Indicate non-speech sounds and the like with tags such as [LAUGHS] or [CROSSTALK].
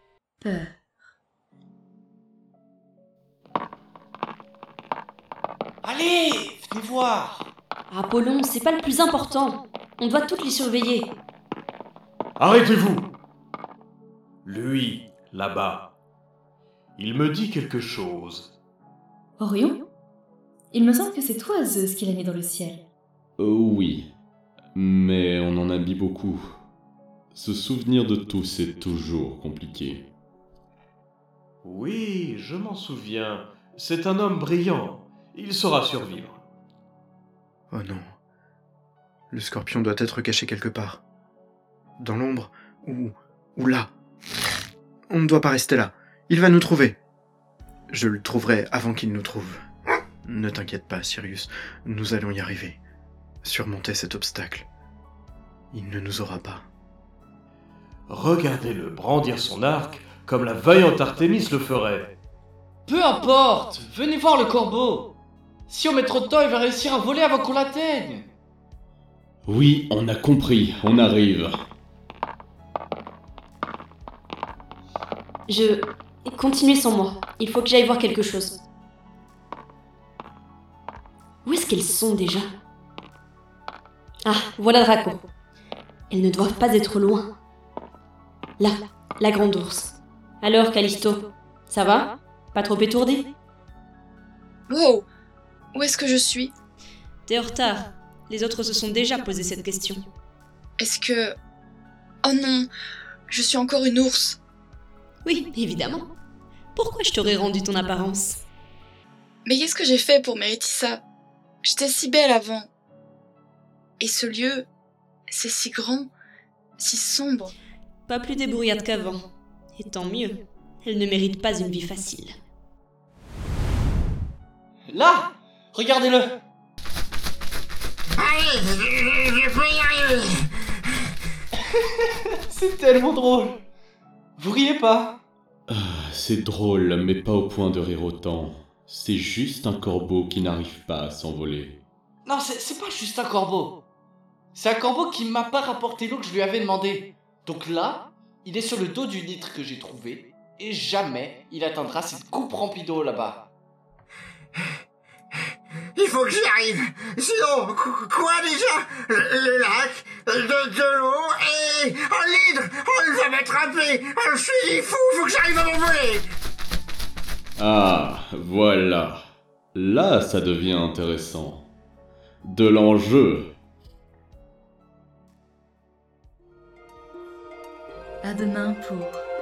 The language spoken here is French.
Peur. Allez, venez voir. Apollon, c'est pas le plus important. On doit toutes les surveiller. Arrêtez-vous Lui, là-bas, il me dit quelque chose. Orion? Il me semble que c'est toi, Zeus, qui l'a mis dans le ciel. Euh, oui, mais on en a mis beaucoup. Se souvenir de tout, c'est toujours compliqué. Oui, je m'en souviens. C'est un homme brillant. Il saura survivre. Oh non. Le scorpion doit être caché quelque part. Dans l'ombre ou, ou là. On ne doit pas rester là. Il va nous trouver. Je le trouverai avant qu'il nous trouve. Ne t'inquiète pas, Sirius. Nous allons y arriver. Surmonter cet obstacle. Il ne nous aura pas. Regardez-le brandir son arc comme la vaillante Artémis le ferait. Peu importe, venez voir le corbeau. Si on met trop de temps, il va réussir à voler avant qu'on l'atteigne. Oui, on a compris, on arrive. Je. Continuez sans moi. Il faut que j'aille voir quelque chose. Où est-ce qu'elles sont déjà? Ah, voilà Draco. Elles ne doivent pas être loin. Là, la grande ours. Alors, Callisto, ça va? Pas trop étourdi? Wow Où est-ce que je suis? T'es en retard. Les autres se sont déjà posé cette question. Est-ce que... Oh non Je suis encore une ours Oui, évidemment. Pourquoi je t'aurais rendu ton apparence? Mais qu'est-ce que j'ai fait pour mériter ça? J'étais si belle avant. Et ce lieu, c'est si grand, si sombre. Pas plus débrouillade qu'avant. Et tant mieux. Elle ne mérite pas une vie facile. Là Regardez-le [LAUGHS] C'est tellement drôle Vous riez pas? Ah, c'est drôle, mais pas au point de rire autant. C'est juste un corbeau qui n'arrive pas à s'envoler. Non, c'est c'est pas juste un corbeau. C'est un corbeau qui m'a pas rapporté l'eau que je lui avais demandé. Donc là, il est sur le dos du nitre que j'ai trouvé, et jamais il atteindra cette coupe remplie d'eau là-bas. Il faut que j'y arrive. Sinon, qu- quoi déjà? Le, le lac, de, de l'eau et un l'hydre. Oh, il va m'attraper. Oh, je suis fou. Faut que j'arrive à m'envoler. Ah, voilà. Là, ça devient intéressant. De l'enjeu. À demain pour